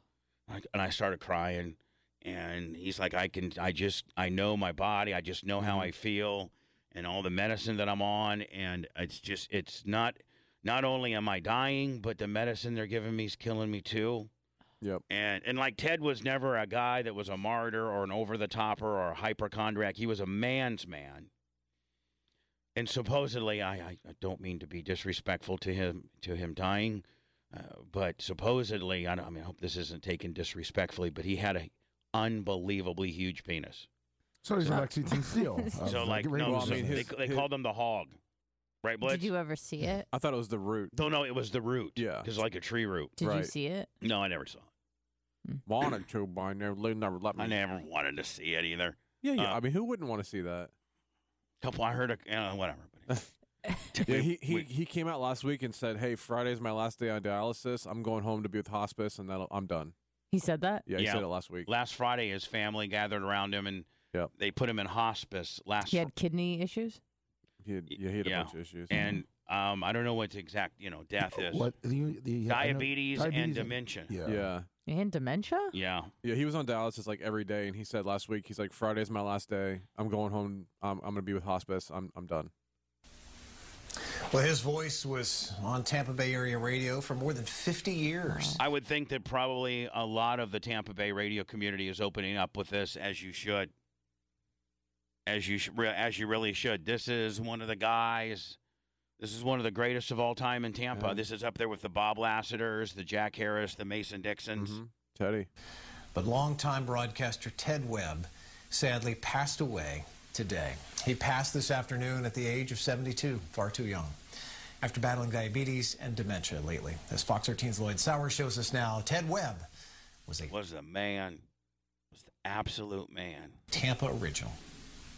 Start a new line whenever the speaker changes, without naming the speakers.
I, and I started crying. And he's like, I can, I just, I know my body. I just know how I feel and all the medicine that I'm on. And it's just, it's not, not only am I dying, but the medicine they're giving me is killing me too.
Yep.
And, and like Ted was never a guy that was a martyr or an over the topper or a hypochondriac. He was a man's man and supposedly I, I I don't mean to be disrespectful to him to him dying uh, but supposedly I, don't, I mean I hope this isn't taken disrespectfully but he had a unbelievably huge penis
So he's Lexington Steel. of,
so
uh,
like
radio
no
stations.
so they, they called him the hog right Blitz?
Did you ever see it?
I thought it was the root.
no no it was the root
Yeah.
because like a tree root
Did you see it?
no I never saw it
Wanted to, but I never, they never let me.
I never wanted to see it either
Yeah, yeah.
Uh,
I mean, who wouldn't want to see that?
couple I heard a, uh, whatever
yeah, he, he, he came out last week and said, "Hey, Friday's my last day on dialysis. I'm going home to be with hospice, and that'll, I'm done."
He said that?
Yeah, he said it last week.
last Friday his family gathered around him and they put him in hospice last
He had kidney issues?
He had, yeah, he had
Yeah.
a bunch of issues.
and um, I don't know what the exact you know death is.
What the, the, I know-
Diabetes, and
diabetes and-
dementia.
yeah. yeah,
And dementia?
yeah,
yeah. He was on dialysis like every day, and he said last week, he's like, "Friday's my last day. I'm going home. I'm, I'm gonna be with hospice. I'm, I'm done."
Well, his voice was on Tampa Bay area radio for more than 50 years.
I would think that probably a lot of the Tampa Bay radio community is opening up with this, as you should, as you sh- re- as you really should. This is one of the guys. This is one of the greatest of all time in Tampa. This is up there with the Bob Lassiters, the Jack Harris, the Mason Dixons.
Teddy.
But longtime broadcaster Ted Webb sadly passed away today. He passed this afternoon at the age of 72, far too young, after battling diabetes and dementia lately. As Fox 13's Lloyd Sauer shows us now, Ted Webb was a
Was the man, was the absolute man.
Tampa original.